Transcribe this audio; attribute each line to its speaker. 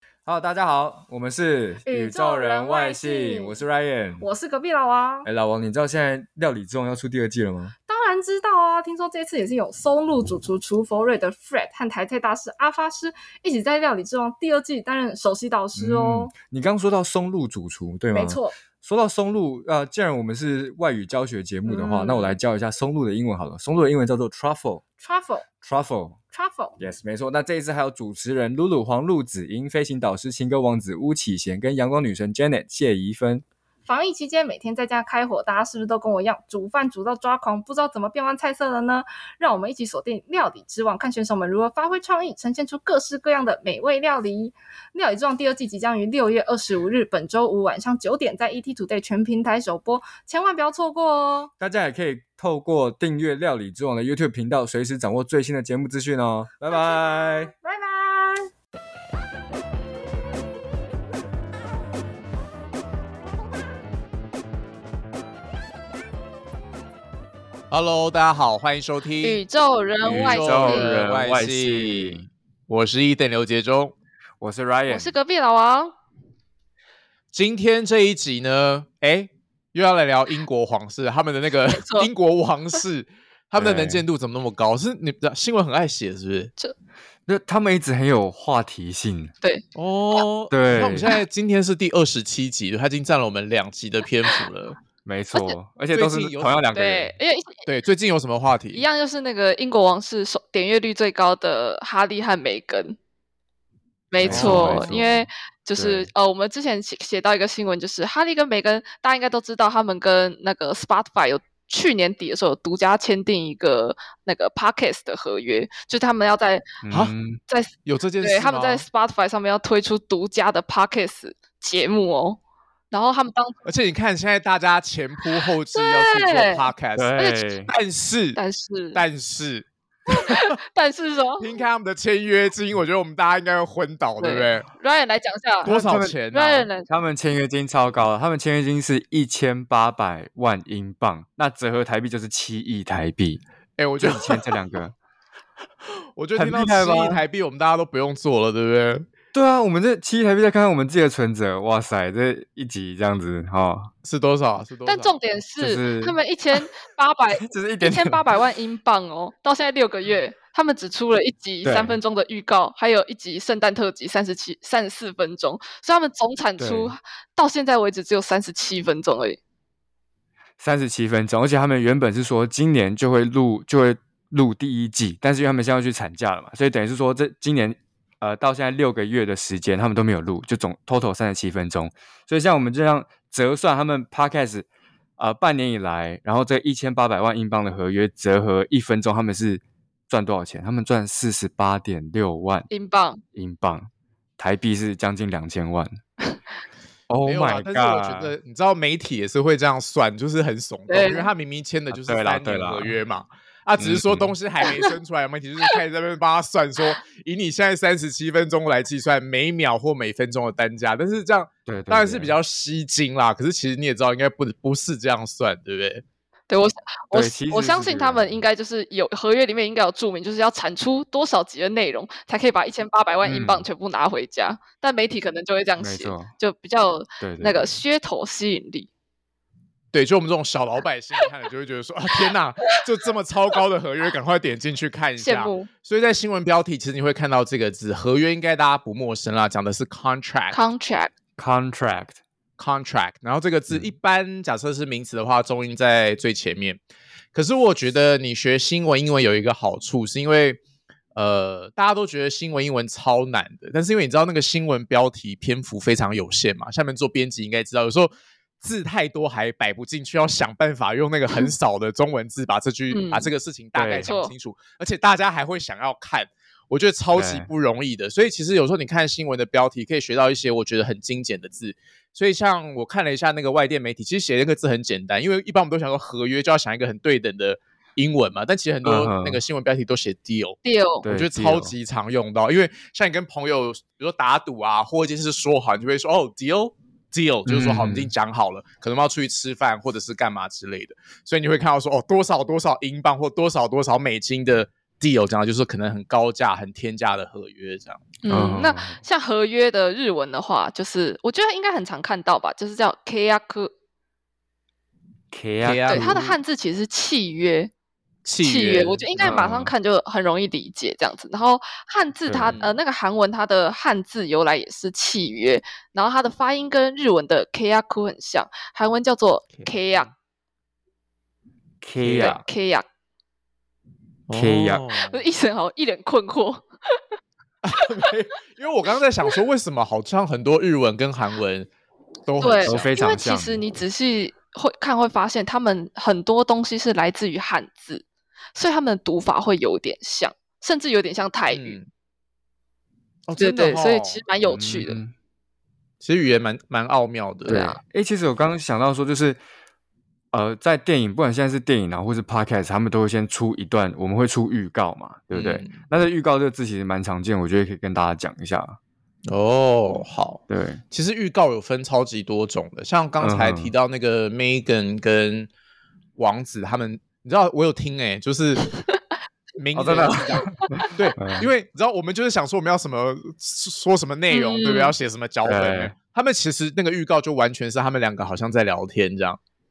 Speaker 1: Hello，大家好，我们是
Speaker 2: 宇宙人外星
Speaker 1: 我是 Ryan，
Speaker 2: 我是隔壁老王，
Speaker 1: 哎，老王，你知道现在料理之王要出第二季了吗？
Speaker 2: 当然知道啊！听说这次也是有松露主厨厨佛瑞的 Fred 和台菜大师阿发师一起在《料理之王》第二季担任首席导师哦。
Speaker 1: 嗯你刚说到松露主厨，对吗？
Speaker 2: 没。错，
Speaker 1: 说到松露，呃，既然我们是外语教学节目的话，
Speaker 2: 嗯
Speaker 1: 那我来教一下松露的英文好了。松露的英文叫做 truffle，truffle。
Speaker 2: truffle truffle，
Speaker 1: Yes，没错。那这一次还有主持人露露、黄露子、英飞行导师、情歌王子巫启贤跟阳光女神 Janet 谢怡芬。
Speaker 2: 防疫期间每天在家开火，大家是不是都跟我一样煮饭煮到抓狂，不知道怎么变换菜色了呢？让我们一起锁定《料理之王》，看选手们如何发挥创意，呈现出各式各样的美味料理。《料理之王》第二季即将于六月二十五日，本周五晚上九点在 ET Today 全平台首播，千万不要错过哦！
Speaker 1: 大家也可以透过订阅《料理之王》的 YouTube 频道，随时掌握最新的节目资讯哦。拜拜。
Speaker 2: 拜拜。
Speaker 3: Hello，大家好，欢迎收听
Speaker 2: 宇宙人外
Speaker 3: 宇
Speaker 2: 星，
Speaker 3: 宙
Speaker 1: 人外
Speaker 3: 外
Speaker 1: 星
Speaker 3: 星我是伊登刘杰忠。
Speaker 1: 我是 Ryan，
Speaker 2: 我是隔壁老王。
Speaker 3: 今天这一集呢，哎，又要来聊英国皇室，他们的那个
Speaker 2: 错
Speaker 3: 英国 王室，他们的
Speaker 1: 对
Speaker 3: 能见度怎么那么高？是你的新闻很爱写，是不是？
Speaker 1: 那他们一直很有话题性，
Speaker 3: 哦，
Speaker 1: 对
Speaker 3: 那我们现在今天是第二十七集，它已经占了我们两集的篇 幅了。
Speaker 1: 没错，而且都是
Speaker 3: 最近有
Speaker 1: 同样两个人
Speaker 4: 对，，因为
Speaker 3: 对，最近有什么话题？
Speaker 4: 一样就是那个英国王室首点阅率最高的哈利和梅根，
Speaker 1: 哦
Speaker 4: 没
Speaker 1: 没
Speaker 4: 错
Speaker 1: 错，
Speaker 4: 因为就是
Speaker 1: 对
Speaker 4: 呃，我们之前写写到一个新闻，就是哈利跟梅根，大家应该都知道，他们跟那个 Spotify 有去年底的时候有独家签订一个那个 Podcast 的合约，就是他们要在
Speaker 3: 啊
Speaker 1: 嗯，
Speaker 4: 在
Speaker 3: 有这件事
Speaker 4: 对他们在
Speaker 3: 吗
Speaker 4: Spotify 上面要推出独家的 Podcast 节目哦，然后他们当
Speaker 3: 而且你看，现在大家前仆后继要去做
Speaker 4: 对
Speaker 3: podcast，
Speaker 4: 而
Speaker 1: 对，
Speaker 3: 但是
Speaker 4: 但是
Speaker 3: 但是
Speaker 4: 但是说
Speaker 3: 听看他们的签约金，我觉得我们大家应该会昏倒，
Speaker 4: 对
Speaker 3: 对不对？
Speaker 4: Ryan 来讲一下
Speaker 3: 多少钱啊？
Speaker 4: ，Ryan 来
Speaker 1: 他们签约金超高，他们签约金是一千八百万英镑，那折合台币就是七亿台币，
Speaker 3: 哎，我
Speaker 1: 就
Speaker 3: 觉
Speaker 1: 以
Speaker 3: 得
Speaker 1: 前这两个。
Speaker 3: 我觉得
Speaker 1: 很
Speaker 3: 听到
Speaker 1: 厉害吧
Speaker 3: 七亿台币，我们大家都不用做了，对不对？
Speaker 1: 对啊，我们这七亿台币再看看我们自己的存折，哇塞，这一集这样子哈、哦，
Speaker 3: 是多少？啊是多少？
Speaker 4: 但重点是，
Speaker 1: 是
Speaker 4: 他们一千八 百
Speaker 1: 只是一
Speaker 4: 一
Speaker 1: 点点嗯
Speaker 4: 千八百万英镑哦，到现在六个月，他们只出了一集
Speaker 1: 对
Speaker 4: 三分钟的预告，还有一集圣诞特辑三十七三十四分钟，所以他们总产出
Speaker 1: 对
Speaker 4: 到现在为止只有三十七分钟而已。
Speaker 1: 三十七分钟，而且他们原本是说今年就会录就会录第一季，但是因为他们现在要去产假了嘛，所以等于是说这今年呃到现在六个月的时间他们都没有录，就总 total 三十七分钟，所以像我们这样折算他们 podcast 呃半年以来，然后这一千八百万英镑的合约折合一分钟，他们是赚多少钱？他们赚四十八点六万
Speaker 4: 英镑，
Speaker 1: 英镑，台币是将近两千万。Oh
Speaker 3: 没有啦
Speaker 1: my
Speaker 3: 但是我觉
Speaker 1: god！
Speaker 3: 得，你知道媒体也是会这样算，就是很耸动，
Speaker 4: 对
Speaker 3: 因为他明明签的就是
Speaker 1: 啊对啦
Speaker 3: 三
Speaker 1: 对
Speaker 3: 年
Speaker 1: 啦
Speaker 3: 合约嘛，啊，只是说东西还没生出来，媒体就是开始在那边帮他算说，以你现在三十七分钟来计算每秒或每分钟的单价，但是这样
Speaker 1: 对，对
Speaker 3: 当然是
Speaker 1: 对
Speaker 3: 比较吸睛啦。可是其实你也知道，应该不不是这样算，对不对？
Speaker 4: 对我我
Speaker 1: 对其实
Speaker 4: 我
Speaker 1: 是
Speaker 4: 相
Speaker 1: 这
Speaker 4: 信
Speaker 1: 个
Speaker 4: 他们
Speaker 1: 样
Speaker 4: 应该就是有合约里面应该有注明，就是要产出多少集的内容才可以把一千八百万英
Speaker 1: 嗯
Speaker 4: 镑全部拿回家，但媒体可能就会这样
Speaker 1: 没
Speaker 4: 写
Speaker 1: 错，
Speaker 4: 就比较有
Speaker 1: 对对
Speaker 4: 那个
Speaker 1: 对
Speaker 4: 噱头吸引力。
Speaker 3: 对，就我们这种小老百姓看了就会觉得说啊，天哪，就这么超高的合约，赶快点进去看一
Speaker 4: 羡
Speaker 3: 下。
Speaker 4: 慕
Speaker 3: 所以在新闻标题，其实你会看到这个字，合约应该大家不陌生啦，讲的是
Speaker 1: 哎
Speaker 3: contract。
Speaker 4: contract
Speaker 1: contract。
Speaker 3: contract，然后这个字
Speaker 1: 嗯
Speaker 3: 一般假设是名词的话，中音在最前面。可是我觉得你学新闻英文有一个好处，是因为呃，大家都觉得新闻英文超难的，但是因为你知道那个新闻标题篇幅非常有限嘛，下面做编辑应该知道，有时候字太多还摆不进去，要想办法用那个很少的中文字把这句、
Speaker 4: 嗯
Speaker 3: 把这个事情大概
Speaker 1: 对
Speaker 3: 讲
Speaker 4: 错
Speaker 3: 清楚，而且大家还会想要看。我觉得超级
Speaker 1: 对
Speaker 3: 不容易的。所以其实有时候你看新闻的标题，可以学到一些我觉得很精简的字。所以像我看了一下那个外电媒体，其实写那个字很简单，因为一般我们都想说合约就要想一个很对等的英文嘛，但其实很
Speaker 1: 嗯
Speaker 3: 多
Speaker 1: 哼
Speaker 3: 那个新闻标题都写 deal。
Speaker 4: deal，
Speaker 1: 对
Speaker 3: 我觉得
Speaker 1: deal
Speaker 3: 超级常用到，因为像你跟朋友，比如说打赌啊，或者是说好，你就会说哦，deal deal，就是说好，我
Speaker 1: 嗯
Speaker 3: 们已经讲好了，可能我们要出去吃饭或者是干嘛之类的，所以你会看到说哦，多少多少英镑或多少多少美金的 deal，这样就是可能很高价、很天价的合约这样。
Speaker 1: 哦
Speaker 4: 嗯，那像合约的日文的话，就是我觉得应该很常看到吧，就是叫 k a k
Speaker 1: K
Speaker 3: 对
Speaker 1: 啊，
Speaker 4: 对，它的汉字其实是契约，
Speaker 3: 契
Speaker 4: 我觉得应该马上
Speaker 1: 嗯
Speaker 4: 看就很容易理解这样子。然后汉字它
Speaker 3: 对
Speaker 4: 呃那个韩文它的汉字由来也是契约，然后它的发音跟日文的 k a k 很像，韩文叫做 k a
Speaker 1: K 嗯啊，
Speaker 4: k a
Speaker 1: 契约
Speaker 3: 哦
Speaker 4: 一声好像一脸困惑。
Speaker 3: 因为我刚刚在想说，为什么好像很多日文跟韩文都很
Speaker 4: 对，
Speaker 1: 都
Speaker 3: 像
Speaker 1: 非
Speaker 4: 因为
Speaker 1: 常
Speaker 4: 其
Speaker 1: 像
Speaker 4: 实你仔细会看会发现，他们很多东西是来自于汉字，所以他们的读法会有点像，甚至有点像泰语。
Speaker 3: 嗯哦，
Speaker 4: 对
Speaker 3: 真的
Speaker 4: 对，所以
Speaker 3: 哦
Speaker 4: 其实蛮有趣的。
Speaker 1: 嗯
Speaker 3: 其实语言蛮蛮奥妙的，
Speaker 4: 对啊。
Speaker 1: 哎、其实我刚刚想到说，就是呃，在电影，不管现在是电影啊，或是 podcast，他们都会先出一段，我们会出预告嘛，对不对？
Speaker 3: 嗯
Speaker 1: 那这预告这个字其实蛮常见，我觉得可以跟大家讲一下。
Speaker 3: 哦，好，
Speaker 1: 对，
Speaker 3: 其实预告有分超级多种的，像刚才
Speaker 1: 嗯哼
Speaker 3: 提到那个 Megan 跟王子他们，你知道我有听哎、就是 名
Speaker 1: 哦
Speaker 3: 字
Speaker 1: 真的嗯
Speaker 3: 是这样 对，因为你知道我们就是想说我们要什么说什么内容，对不对？
Speaker 4: 嗯
Speaker 3: 要写什么脚
Speaker 1: 对
Speaker 3: 本。欸他们其实那个预告就完全是他们两个好像在聊天这样，